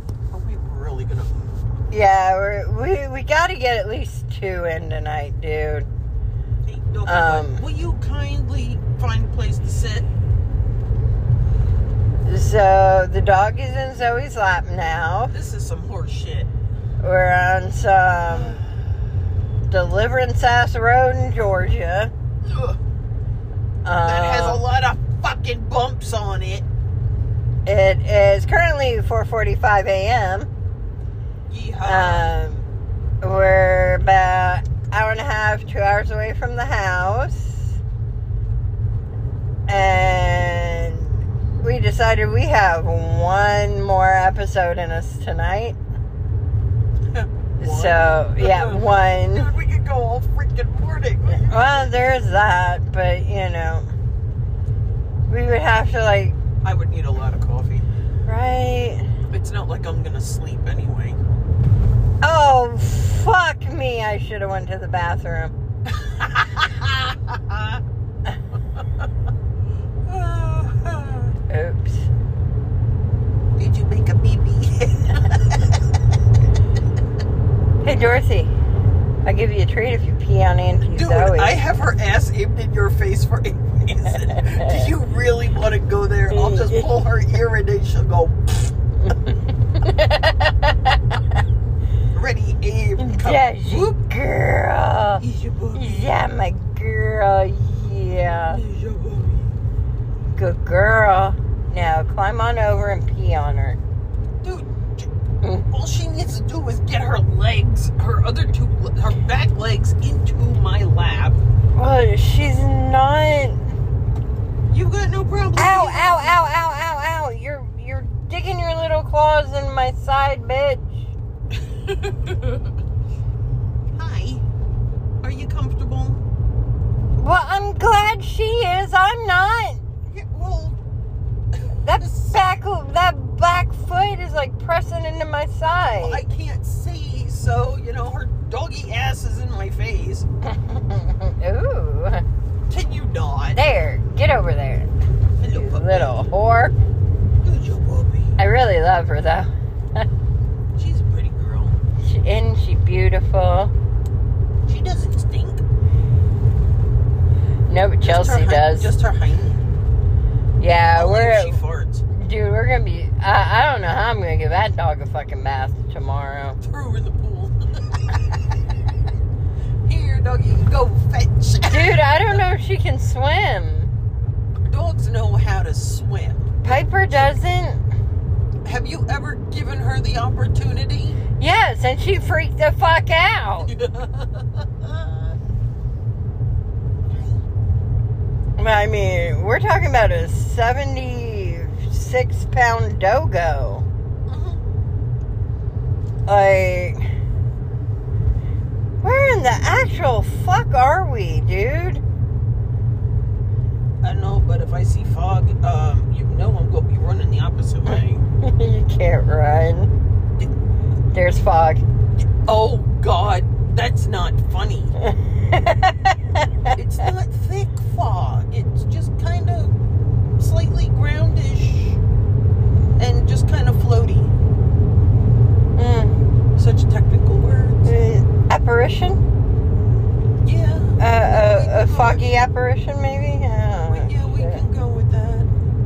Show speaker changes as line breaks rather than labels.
Are we really gonna?
Yeah, we're, we we got to get at least two in tonight, dude.
Ain't nobody-
Um.
will you kindly find a place to sit?
So the dog is in Zoe's lap now.
This is some horse shit.
We're on
Uh,
some Deliverance Ass Road in Georgia.
Ugh,
Um,
that has a lot of fucking bumps on it.
It is currently 4:45 a.m.
Yeehaw.
Um, we're about hour and a half, two hours away from the house, and we decided we have one more episode in us tonight.
One?
So yeah, one.
Dude, we could go all freaking morning.
Well, there's that, but you know, we would have to like
I would need a lot of coffee.
right.
It's not like I'm gonna sleep anyway.
Oh, fuck me. I should have went to the bathroom. Oops.
Did you make a BB?
Hey, Dorothy. I'll give you a treat if you pee on Auntie
Dude,
Zoe.
I have her ass aimed in your face for a reason. Do you really want to go there? I'll just pull her ear and then she'll go, ready, aim, come.
yeah, she girl.
Is your booby.
Yeah, my girl. Yeah.
Is your booby.
Good girl. Now, climb on over and pee on her.
Dude, j-
Mm.
all she needs to do is get her legs, her other two, le- her back legs into my lap.
Well, Oh, she's not.
You got no problem.
Ow, ow, ow, ow, ow, ow. You're, you're digging your little claws in my side, bitch.
Hi. Are you comfortable?
Well, I'm glad she is. I'm not.
Yeah, well,
That back, that back foot is like pressing into my
well, I
side.
can't see, so, you know, her doggy ass is in my face.
Ooh,
Can you not?
there, get over there, you
Hello, puppy.
little whore.
Who's your puppy?
I really love her though,
She's a pretty girl.
she, and she beautiful.
She doesn't stink.
No, but
Just her
Chelsea
hind-
does.
Just her hind.
yeah,
Oh,
we're
She farts.
dude, we're gonna be. I, I don't know how I'm gonna give that dog a fucking bath tomorrow.
Threw her in the pool. Here, doggy, go fetch.
Dude, I don't know if she can swim.
Dogs know how to swim.
Piper doesn't.
Have you ever given her the opportunity?
Yes, and she freaked the fuck out. I mean, we're talking about a 76 pound dogo. Like, where in the actual fuck are we, dude?
I know, but if I see fog, um, you know I'm going to be running the opposite way.
you can't run. There's fog.
Oh, God, that's not funny.
yeah,
It's not thick fog. It's just kind of slightly groundish and just kind of floaty.
Hmm.
Such technical words.
apparition?
Yeah.
Uh, a, a foggy apparition, maybe? I
We,
don't know.
yeah, we can go with that.